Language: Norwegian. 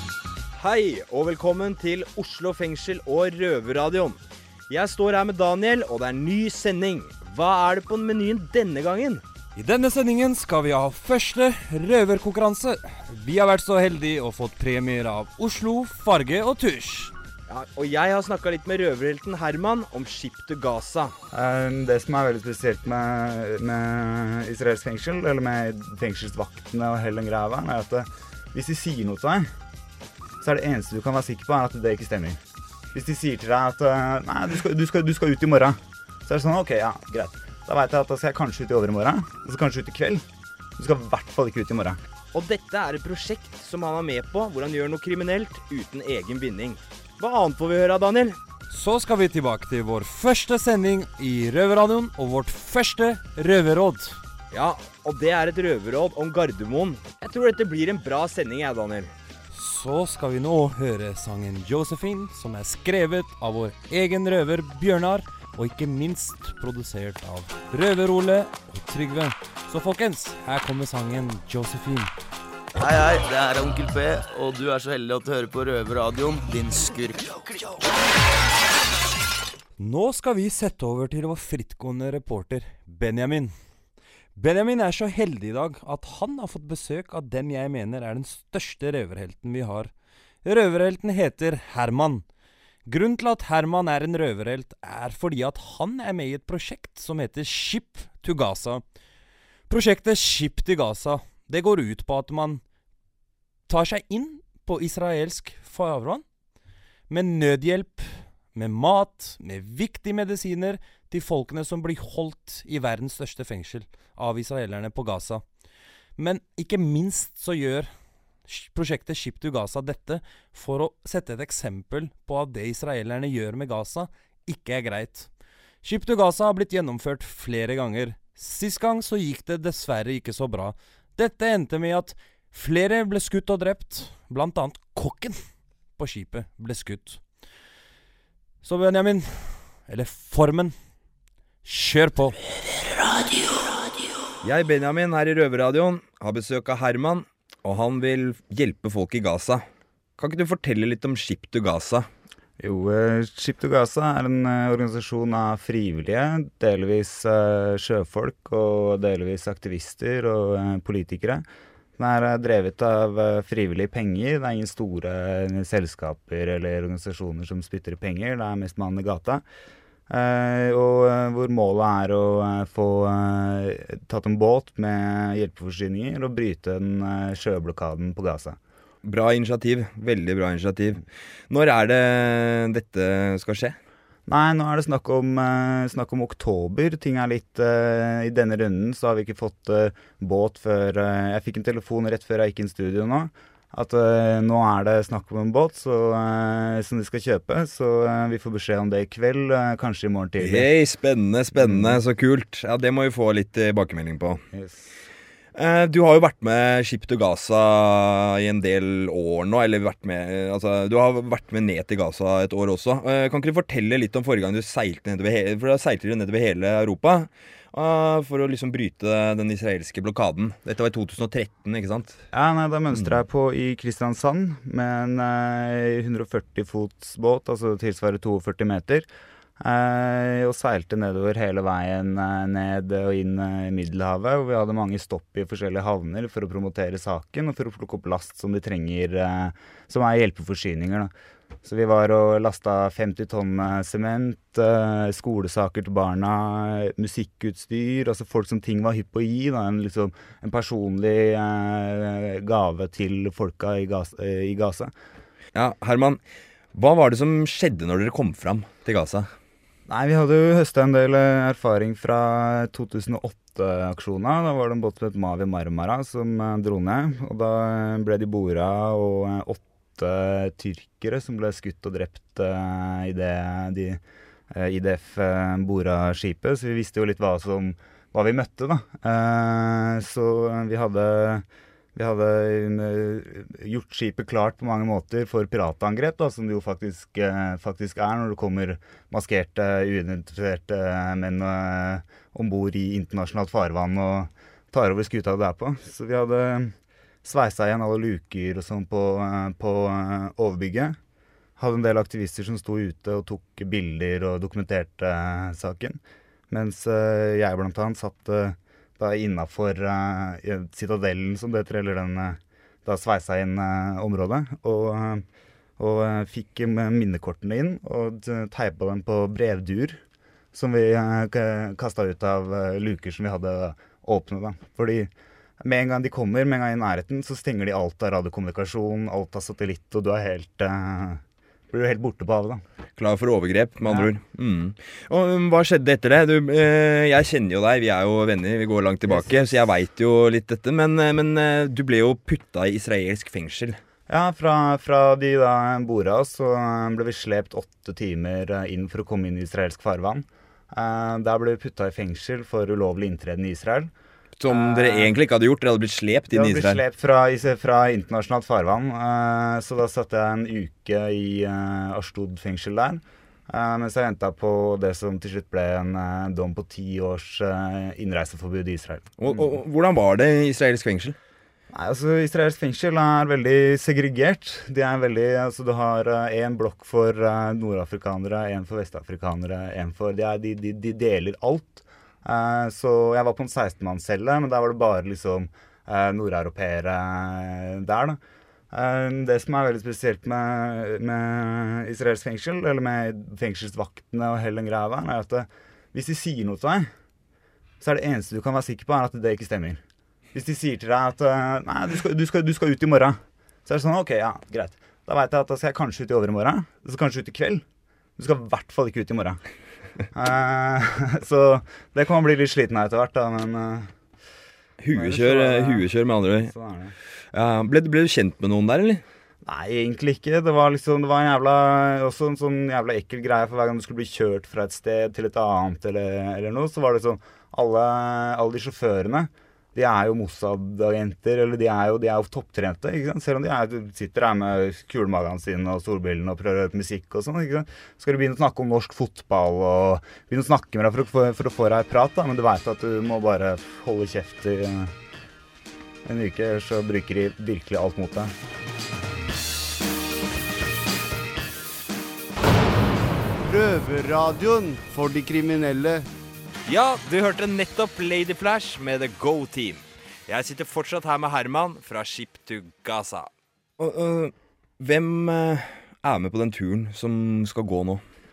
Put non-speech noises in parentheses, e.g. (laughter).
Hei, og velkommen til Oslo fengsel og Røverradioen. Jeg står her med Daniel, og det er ny sending. Hva er det på menyen denne gangen? I denne sendingen skal vi ha første røverkonkurranse. Vi har vært så heldige og fått premier av Oslo, Farge og Tusj. Ja, og jeg har snakka litt med røverhelten Herman om Ship to Gaza. Eh, Det som er veldig spesielt med, med israelsk fengsel, eller med fengselsvaktene og hele den greia der, er at det, hvis de sier noe til deg, så er det eneste du kan være sikker på, er at det ikke stemmer. Hvis de sier til deg at eh, nei, du skal, du skal, du skal ut i morgen, så er det sånn OK, ja, greit. Da veit jeg at da skal jeg kanskje ut i overmorgen, og så kanskje ut i kveld. Du skal i hvert fall ikke ut i morgen. Og dette er et prosjekt som han er med på, hvor han gjør noe kriminelt uten egen vinning. Hva annet får vi høre Daniel? Så skal vi tilbake til vår første sending i Røverradioen og vårt første røverråd. Ja, og det er et røverråd om Gardermoen. Jeg tror dette blir en bra sending, jeg, Daniel. Så skal vi nå høre sangen 'Josephine', som er skrevet av vår egen røver Bjørnar, og ikke minst produsert av Røver-Ole og Trygve. Så folkens, her kommer sangen 'Josephine'. Hei, hei, det er Onkel P, og du er så heldig at du hører på Røverradioen, din skurk. Nå skal vi sette over til vår frittgående reporter Benjamin. Benjamin er så heldig i dag at han har fått besøk av den jeg mener er den største røverhelten vi har. Røverhelten heter Herman. Grunnen til at Herman er en røverhelt, er fordi at han er med i et prosjekt som heter Ship to Gaza. Prosjektet Ship to Gaza det går ut på at man tar seg inn på israelsk farvann med nødhjelp, med mat, med viktige medisiner til folkene som blir holdt i verdens største fengsel av israelerne på Gaza. Men ikke minst så gjør prosjektet Ship to Gaza dette for å sette et eksempel på at det israelerne gjør med Gaza, ikke er greit. Ship to Gaza har blitt gjennomført flere ganger. Sist gang så gikk det dessverre ikke så bra. Dette endte med at flere ble skutt og drept, blant annet kokken på skipet ble skutt. Så Benjamin, eller Formen, kjør på. Jeg, Benjamin, her i Røverradioen, har besøk av Herman, og han vil hjelpe folk i Gaza. Kan ikke du fortelle litt om Ship to Gaza? Jo, eh, Ship to Gaza er en eh, organisasjon av frivillige, delvis eh, sjøfolk og delvis aktivister og politikere. Den er drevet av frivillige penger. Det er ingen store selskaper eller organisasjoner som spytter penger. Det er mest mann i gata. Og hvor målet er å få tatt en båt med hjelpeforsyninger og bryte den sjøblokaden på Gaza. Bra initiativ. Veldig bra initiativ. Når er det dette skal skje? Nei, nå er det snakk om, eh, snakk om oktober. Ting er litt eh, I denne runden så har vi ikke fått eh, båt før eh, Jeg fikk en telefon rett før jeg gikk inn studio nå. At eh, nå er det snakk om en båt så, eh, som de skal kjøpe. Så vi får beskjed om det i kveld, kanskje i morgen tidlig. Hei, spennende, spennende. Så kult. Ja, Det må vi få litt tilbakemelding på. Yes. Eh, Du har jo vært med Ship to Gaza i en del år nå. Eller vært med Altså, du har vært med ned til Gaza et år også. Eh, Kan ikke du fortelle litt om forrige gang du seilte nedover hele For da seilte du nedover hele Europa. eh, For å liksom bryte den israelske blokaden. Dette var i 2013, ikke sant? Ja, nei, Da mønstra jeg på i Kristiansand med en eh, 140 fots båt, altså tilsvarer 42 meter. Eh, og seilte nedover hele veien eh, ned og inn eh, i Middelhavet. Og vi hadde mange stopp i forskjellige havner for å promotere saken og for å plukke opp last som de trenger, som er hjelpeforsyninger. Så vi var og lasta 50 tonn sement, skolesaker til barna, musikkutstyr, altså folk som ting var hypp på å gi. En, liksom, en personlig gave til folka. I Gaza. Ja, Herman. Hva var det som skjedde når dere kom fram til Gaza? Nei, vi hadde jo høsta en del eh, erfaring fra 2008-aksjoner. Da var det en båt som het Mavi Marmara som eh, dro ned. Og da eh, ble de bora, og åtte tyrkere som ble skutt og drept uh, det de uh, IDF uh, bora skipet. Så vi visste jo litt hva som hva vi møtte, da. Så vi hadde vi hadde eh, gjort skipet klart på mange måter for piratangrep, da, som det jo faktisk, eh, faktisk er når det kommer maskerte, uidentifiserte menn uh, om bord i internasjonalt farvann og, tar over skuta du er på. Så vi hadde sveisa igjen alle luker og sånn på, eh, på eh, overbygget. Hadde en del aktivister som sto ute og tok bilder og dokumenterte eh, saken. Mens eh, jeg blant annet satt eh, da innafor uh, Citadellen, som det heter, eller den eh, da sveisa inn uh, området. Og, eh, og eh, fikk eh, minnekortene inn og teipa dem på brevduer. Som vi uh, kasta ut av eh, luker som vi hadde åpne. da. Fordi med en gang de kommer, med en gang i nærheten, så stenger de alt av radiokommunikasjon, alt av satellitt, og du er helt eh, blir du helt borte på havet, da. Klar for overgrep, med andre Ja. ord. Mm. Og um, hva skjedde etter det? Du, uh, jeg kjenner jo deg, vi er jo venner, vi går langt tilbake, så jeg veit jo litt dette. Men, eh, men uh, du ble jo putta i israelsk fengsel. Ja, fra, fra de da bora så ble vi slept åtte timer inn for å komme inn i israelsk farvann. Uh, der ble vi putta i fengsel for ulovlig inntreden i Israel. Som dere Eh, egentlig ikke hadde gjort. Dere hadde blitt slept inn i hadde blitt slept fra, fra internasjonalt farvann, Uh, så da satt jeg en uke i uh, Ashtod fengsel der. eh, mens jeg venta på det som til slutt ble en eh, dom på ti års eh, innreiseforbud i Israel. Og, og, hvordan var det i israelsk fengsel? Nei, altså Israelsk fengsel er veldig segregert. De er veldig, altså Du har én blokk for uh, nordafrikanere, én for vestafrikanere, én for de, er, de, de, de deler alt. Eh, så jeg var på en 16-mannscelle, men der var det bare liksom uh, nordeuropeere eh, der, da. Eh, det som er veldig spesielt med, med israelsk fengsel, eller med fengselsvaktene og hele den greia der, er at eh, hvis de sier noe til deg, så er det eneste du kan være sikker på, er at det ikke stemmer. Hvis de sier til deg at eh, Nei, du skal, du, skal, du skal ut i morgen. Så er det sånn OK, ja, greit. Da veit jeg at da skal jeg kanskje ut i overmorgen. Så kanskje ut i kveld. Du skal i hvert fall ikke ut i morgen. Eh, (laughs) så det kan man bli litt sliten av etter hvert, da, men eh, Huekjør, eh, huekjør med andre ord. sånn. Ja, ble, ble du kjent med noen der, eller? Nei, egentlig ikke. Det var liksom, det var en jævla, også en sånn jævla ekkel greie. For hver gang du skulle bli kjørt fra et sted til et annet, eller, eller noe, så var det sånn alle, alle de sjåførene de er jo Mossad-agenter, eller de er jo, de er jo topptrente. Selv om de er, sitter her med kulemagene sine og solbrillene og prøver å høre musikk og sånn. Så? Skal du begynne å snakke om norsk fotball og begynne å snakke med deg for få- for å få deg i prat, da, men du veit at du må bare holde kjeft i en uke, så bruker de virkelig alt mot deg. Røverradioen for de kriminelle. Ja, du hørte nettopp Lady Flash med The Go Team. Jeg sitter fortsatt her med Herman fra Ship to Gaza. Og, og, hvem eh, er med på den turen som skal gå nå?